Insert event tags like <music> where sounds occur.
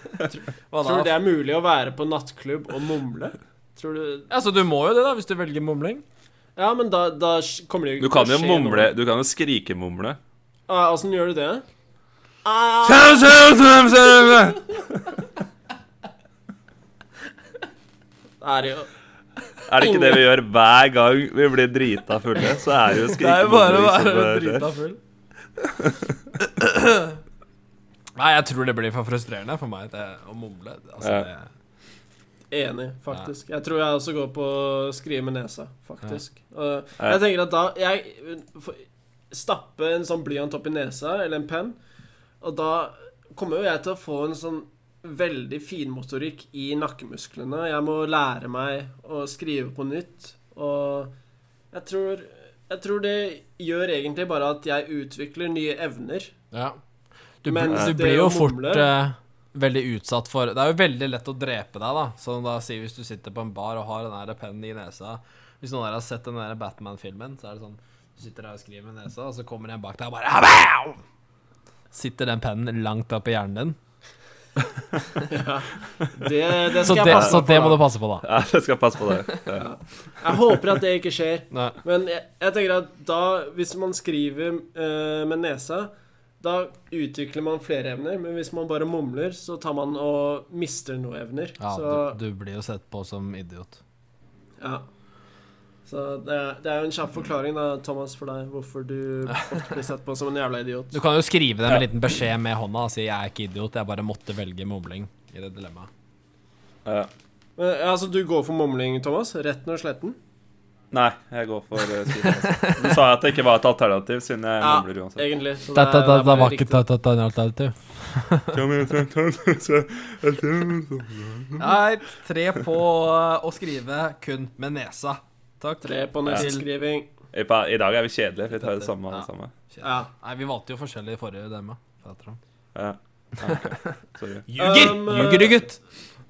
er mulig? Hva Tror du det da? er mulig å være på nattklubb og mumle? Tror du Altså, du må jo det, da, hvis du velger mumling. Ja, men da, da sk- kommer det jo Du ikke kan til <laughs> å jo skje mumle noe. Du kan jo skrikemumle. Ah, Åssen gjør du det? Er Det er jo det ikke det vi gjør hver gang vi blir drita fulle? Så er det jo Det er jo bare å være skrikemumling. drita full. <laughs> Nei, jeg tror det blir for frustrerende for meg det, å mumle. Altså, Ja. det, Enig, faktisk. Jeg tror jeg også går på å skrive med nesa, faktisk. Og Ja. jeg tenker at da jeg får Stappe en sånn blyant opp i nesa, eller en penn, og da kommer jo jeg til å få en sånn veldig finmotorikk i nakkemusklene. Jeg må lære meg å skrive på nytt, og jeg tror jeg tror det gjør egentlig bare at jeg utvikler nye evner. Ja. Du, Men bl- du det blir jo å fort mumle- eh, veldig utsatt for Det er jo veldig lett å drepe deg, da. Sånn da si hvis du sitter på en bar og har den der pennen i nesa Hvis noen av dere har sett den der Batman-filmen, så er det sånn Du sitter der og skriver med nesa, og så kommer en bak deg og bare «Abau!» Sitter den pennen langt opp i hjernen din? Det, det Så skal det, jeg passe så det på. må du da. passe på, da. Ja, <laughs> jeg skal passe på det. Ja. Jeg håper at det ikke skjer. Nei. Men jeg, jeg tenker at da, hvis man skriver eh, med nesa, da utvikler man flere evner. Men hvis man bare mumler, så tar man og mister noen evner. Ja, så, du, du blir jo sett på som idiot. ja. så det, er- det er jo en kjapp forklaring, da, Thomas, for deg, hvorfor du ofte blir sett på som en jævla idiot. Du kan jo skrive dem en liten beskjed med hånda og si 'jeg er ikke idiot', jeg bare måtte velge mumling i det dilemmaet. Ja. Men, altså, du går for mumling, Thomas? Retten og sletten? Nei, jeg går for eh, skrikemumle. Du sa at det ikke var et alternativ, siden jeg Ja, mumler uansett. egentlig. Så Det, det, det, bare var riktig. ikke et alternativ. Nei, tre på eh, å skrive kun med nesa. Takk. Tre på neseskriving. I pa- I dag er vi kjedelige. Vi tar det samme. Ja. Det samme. Ja. Nei, vi valgte jo forskjellig i forrige dilemma. Prater om. Ja. Ja, ok. <laughs> Sorry. Ljuger! Um, Ljuger Ljuger du, du, gutt?